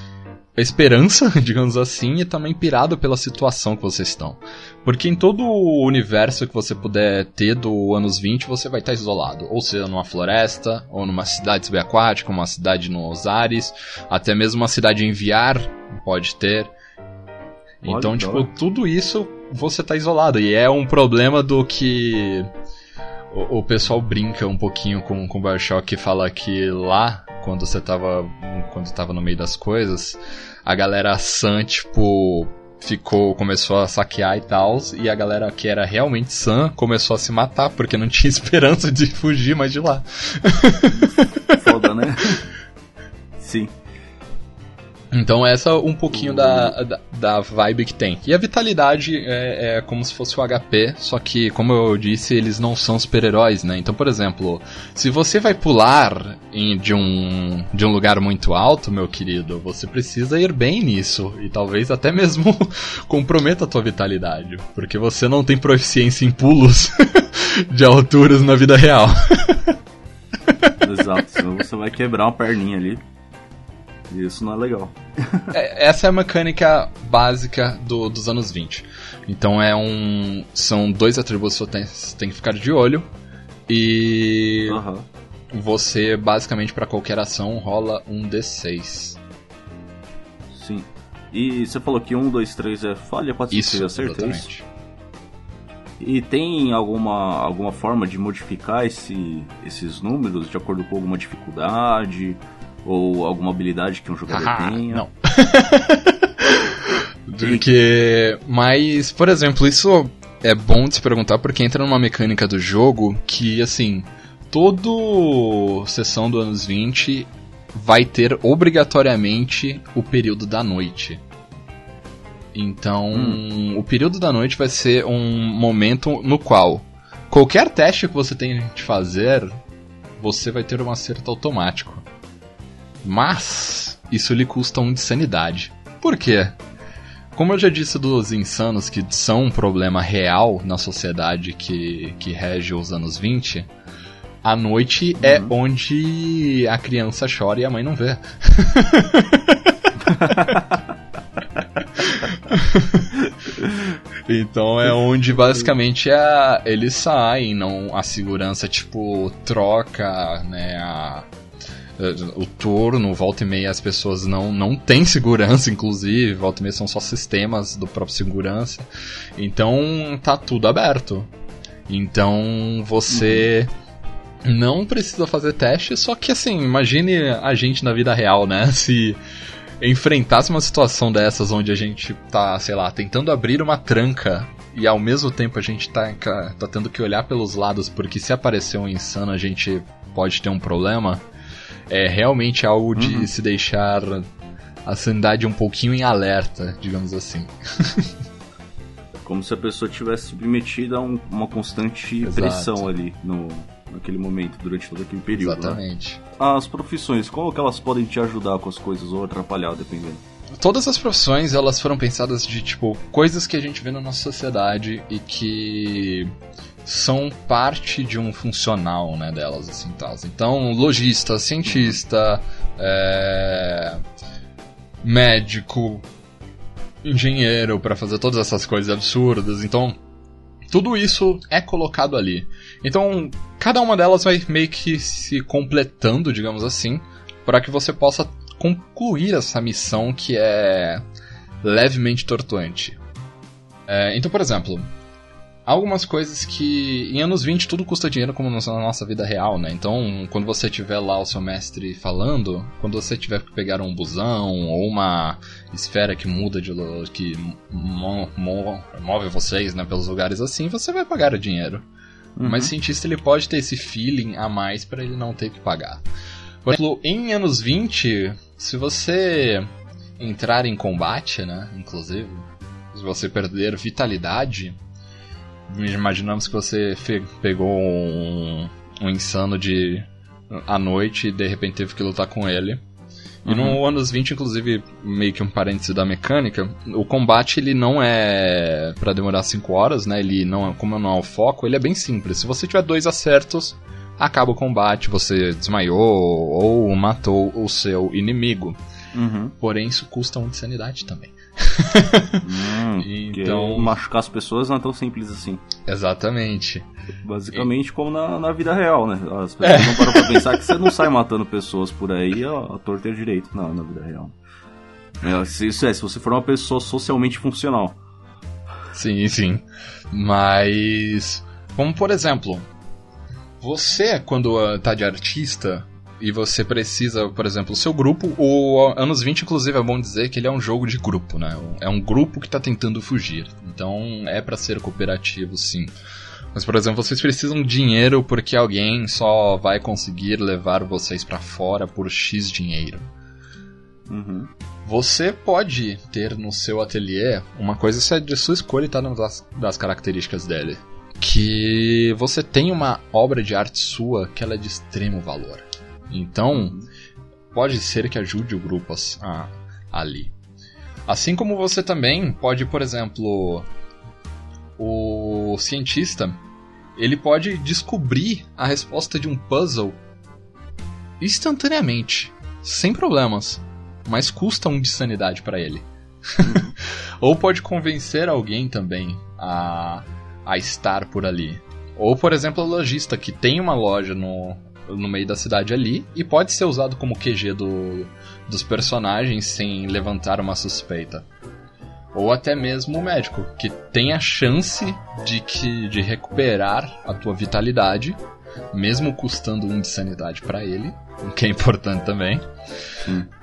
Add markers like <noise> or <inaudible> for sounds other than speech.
esperança, <laughs> digamos assim, e também pirado pela situação que vocês estão. Porque em todo o universo que você puder ter do anos 20, você vai estar isolado. Ou seja, numa floresta, ou numa cidade subaquática, uma cidade nos ares, até mesmo uma cidade em VR pode ter. Então, tipo, tudo isso você tá isolado. E é um problema do que o, o pessoal brinca um pouquinho com, com o Bioshock e fala que lá, quando você tava. Quando tava no meio das coisas, a galera sã, tipo, ficou, começou a saquear e tal, e a galera que era realmente sã começou a se matar, porque não tinha <laughs> esperança de fugir mais de lá. Foda, né? <laughs> Sim. Então essa é um pouquinho da, da, da, vibe que tem. E a vitalidade é, é, como se fosse o HP, só que, como eu disse, eles não são super-heróis, né? Então, por exemplo, se você vai pular em, de, um, de um lugar muito alto, meu querido, você precisa ir bem nisso. E talvez até mesmo <laughs> comprometa a tua vitalidade. Porque você não tem proficiência em pulos <laughs> de alturas na vida real. <laughs> Exato, você vai quebrar uma perninha ali. Isso não é legal. é, essa é a mecânica básica do, dos anos 20. Então é um. São dois atributos que você tem, tem que ficar de olho. E. Uhum. Você, basicamente, para qualquer ação, rola um D6. Sim. E você falou que 1, 2, 3 é falha, 4, 5, 6 acertei isso. E tem alguma, alguma forma de modificar esse, esses números de acordo com alguma dificuldade? Ou alguma habilidade que um jogador ah, tenha? Não. <laughs> porque. Mas, por exemplo, isso é bom de se perguntar porque entra numa mecânica do jogo que, assim, todo sessão do anos 20 vai ter obrigatoriamente o período da noite. Então, hum. o período da noite vai ser um momento no qual qualquer teste que você tem de fazer, você vai ter um acerto automático. Mas isso lhe custa um de sanidade. Por quê? Como eu já disse dos insanos que são um problema real na sociedade que, que rege os anos 20, a noite é uhum. é onde a criança chora e a mãe não vê. <laughs> então é onde basicamente a, eles saem, não a segurança tipo troca, né, a, o turno, volta e meia as pessoas não, não têm segurança, inclusive, volta e meia são só sistemas do próprio segurança. Então tá tudo aberto. Então você. Uhum. não precisa fazer teste, só que assim, imagine a gente na vida real, né? <laughs> Se enfrentasse uma situação dessas onde a gente tá, sei lá, tentando abrir uma tranca e ao mesmo tempo a gente tá, tá tendo que olhar pelos lados porque se aparecer um insano a gente pode ter um problema, é realmente algo de uhum. se deixar a sanidade um pouquinho em alerta, digamos assim. <laughs> Como se a pessoa tivesse submetida a um, uma constante Exato. pressão ali no, naquele momento, durante todo aquele período. Né? Exatamente. Né? As profissões, como que elas podem te ajudar com as coisas ou atrapalhar, dependendo? Todas as profissões, elas foram pensadas de, tipo, coisas que a gente vê na nossa sociedade e que são parte de um funcional, né, delas, assim, tal. Então, lojista, cientista, é... médico, engenheiro para fazer todas essas coisas absurdas. Então, tudo isso é colocado ali. Então, cada uma delas vai meio que se completando, digamos assim, para que você possa concluir essa missão que é levemente tortuante. É, então, por exemplo, algumas coisas que em anos 20 tudo custa dinheiro como na nossa vida real, né? Então, quando você tiver lá o seu mestre falando, quando você tiver que pegar um busão ou uma esfera que muda de que mo mo move vocês, né, pelos lugares assim, você vai pagar dinheiro. Uhum. Mas o cientista ele pode ter esse feeling a mais para ele não ter que pagar. Por exemplo, em anos 20, se você entrar em combate, né, inclusive, se você perder vitalidade, Imaginamos que você pegou um, um insano de à noite e de repente teve que lutar com ele. E uhum. no anos 20, inclusive, meio que um parêntese da mecânica, o combate ele não é para demorar 5 horas, né? Ele não, como não é o foco, ele é bem simples. Se você tiver dois acertos, acaba o combate, você desmaiou ou matou o seu inimigo. Uhum. Porém, isso custa um de sanidade também. Hum, <laughs> então machucar as pessoas não é tão simples assim. Exatamente. Basicamente e... como na, na, vida real, né? As pessoas é. não param pra pensar que você não sai matando pessoas por aí a torta direito. Não, na vida real. É, isso é, se você for uma pessoa socialmente funcional. Sim, sim. Mas. Como por exemplo, você, quando tá de artista, e você precisa, por exemplo, o seu grupo, o Anos 20, inclusive, é bom dizer que ele é um jogo de grupo, né? É um grupo que está tentando fugir. Então é para ser cooperativo, sim. Mas, por exemplo, vocês precisam de dinheiro porque alguém só vai conseguir levar vocês para fora por X dinheiro. Uhum. Você pode ter no seu ateliê uma coisa se é de sua escolha e tá das, das características dele. Que você tem uma obra de arte sua que ela é de extremo valor. Então, pode ser que ajude o grupo a, a, ali. Assim como você também pode, por exemplo, o cientista, ele pode descobrir a resposta de um puzzle instantaneamente, sem problemas, mas custa um de sanidade para ele. Uhum. <laughs> Ou pode convencer alguém também a, a estar por ali. Ou, por exemplo, o lojista que tem uma loja no, no meio da cidade ali e pode ser usado como QG do, dos personagens sem levantar uma suspeita. Ou até mesmo o médico, que tem a chance de, que, de recuperar a tua vitalidade, mesmo custando um de sanidade para ele, o que é importante também. Sim.